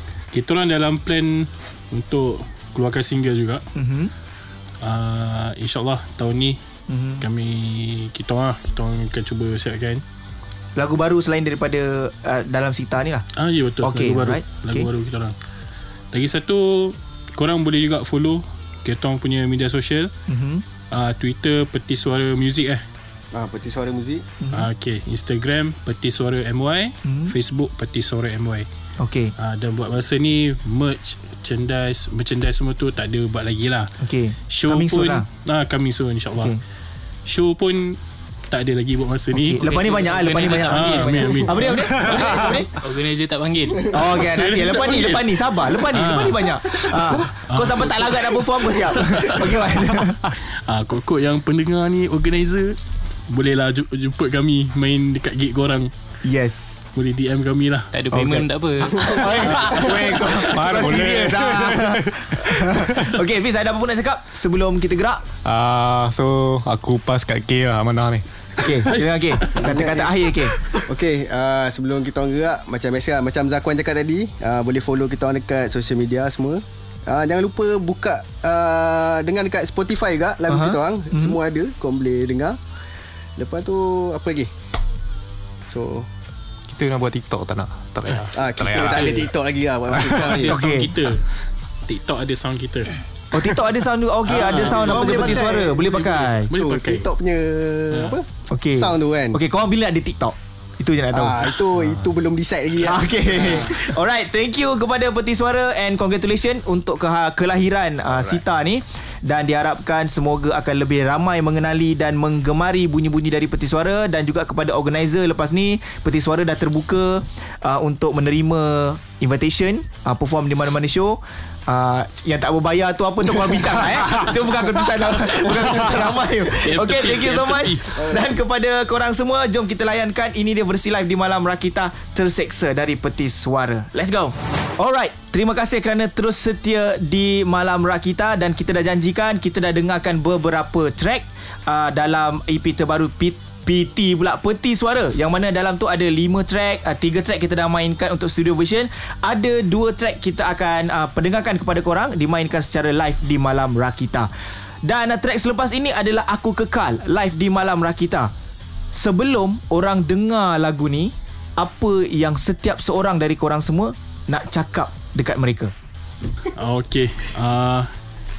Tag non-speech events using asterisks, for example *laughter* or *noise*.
Kita orang dalam plan untuk keluarkan single juga. Mhm. Uh, InsyaAllah tahun ni Mhm. kami kita orang kita orang akan cuba siapkan. Lagu baru selain daripada uh, dalam Sita ni lah. Ah ya betul Okey, lagu baru. alright. Lagu Okey. baru kita orang. Lagi satu korang boleh juga follow kita orang punya media sosial. Mhm. Uh, Twitter Peti Suara Music eh. Ah, peti suara muzik. Mm-hmm. Uh, okay. Instagram Peti Suara MY. Mm-hmm. Facebook Peti Suara MY. Okey. Uh, dan buat masa ni merch, merchandise, merchandise semua tu tak ada buat lagi lah. Okey. Show Coming pun soon lah. ah coming soon insyaallah. Okey. Show pun tak ada lagi buat masa ni. Okay. Lepas ni banyak ah, lepas ni banyak. Ah, amin, amin. Apa dia? Apa dia? Organizer tak panggil Oh, okay, nanti *laughs* lepas ni, lepas ni sabar. Lepas ni, lepas ni banyak. Ah. Kau sampai tak lagat nak perform kau siap. *laughs* Okey, Wan. Ah, kok-kok yang pendengar ni organizer bolehlah ju- jemput kami main dekat gig korang. Yes. Boleh DM kami lah. Tak ada payment tak apa *laughs* Weh, kau, kau serius ah. Okey, Fiz, ada apa pun nak cakap sebelum kita gerak? Ah, so aku pass kat K lah Amanah ni. Okey, *laughs* silakan okey. Kata-kata akhir okey. Okey, uh, sebelum kita orang gerak macam biasa macam Zakwan cakap tadi, uh, boleh follow kita orang dekat social media semua. Uh, jangan lupa buka uh, dengar dekat Spotify juga lagu Aha. kita orang. Mm-hmm. Semua ada, kau boleh dengar. Lepas tu apa lagi? So, Kita nak buat TikTok tak nak? Tak payah. ah kita tak ada TikTok lagi lah *laughs* buat TikTok ni. Ada sound Okey. kita. TikTok ada sound kita. Oh, TikTok ada sound juga. Okey, ada sound Ah, apa boleh peti pakai. suara. Boleh pakai. Boleh pakai. TikTok punya apa? Okey. Sound tu kan. Okey, kau bila ada TikTok? Itu je nak tahu. Ah, itu itu belum decide lagi lah. Okay Alright Thank you kepada Peti Suara And congratulations Untuk ke- kelahiran uh, Sita ni Dan diharapkan Semoga akan lebih ramai Mengenali dan menggemari Bunyi-bunyi dari Peti Suara Dan juga kepada organizer Lepas ni Peti Suara dah terbuka uh, Untuk menerima Invitation uh, Perform di mana-mana show Uh, yang tak berbayar tu apa tu kau bincang lah, eh. *laughs* Itu bukan keputusan *laughs* bukan keputusan ramai. Okay, thank you so much. Dan kepada korang semua, jom kita layankan ini dia versi live di malam Rakita Terseksa dari Peti Suara. Let's go. Alright, terima kasih kerana terus setia di malam Rakita dan kita dah janjikan kita dah dengarkan beberapa track uh, dalam EP terbaru Pit PT pula Peti Suara. Yang mana dalam tu ada 5 track uh, 3 track kita dah mainkan untuk studio version. Ada 2 track kita akan uh, Pendengarkan kepada korang Dimainkan secara live di Malam Rakita Dan uh, track selepas ini adalah Aku Kekal Live di Malam Rakita Sebelum orang dengar lagu ni Apa yang setiap seorang dari korang semua Nak cakap dekat mereka Ah, Okay. Uh,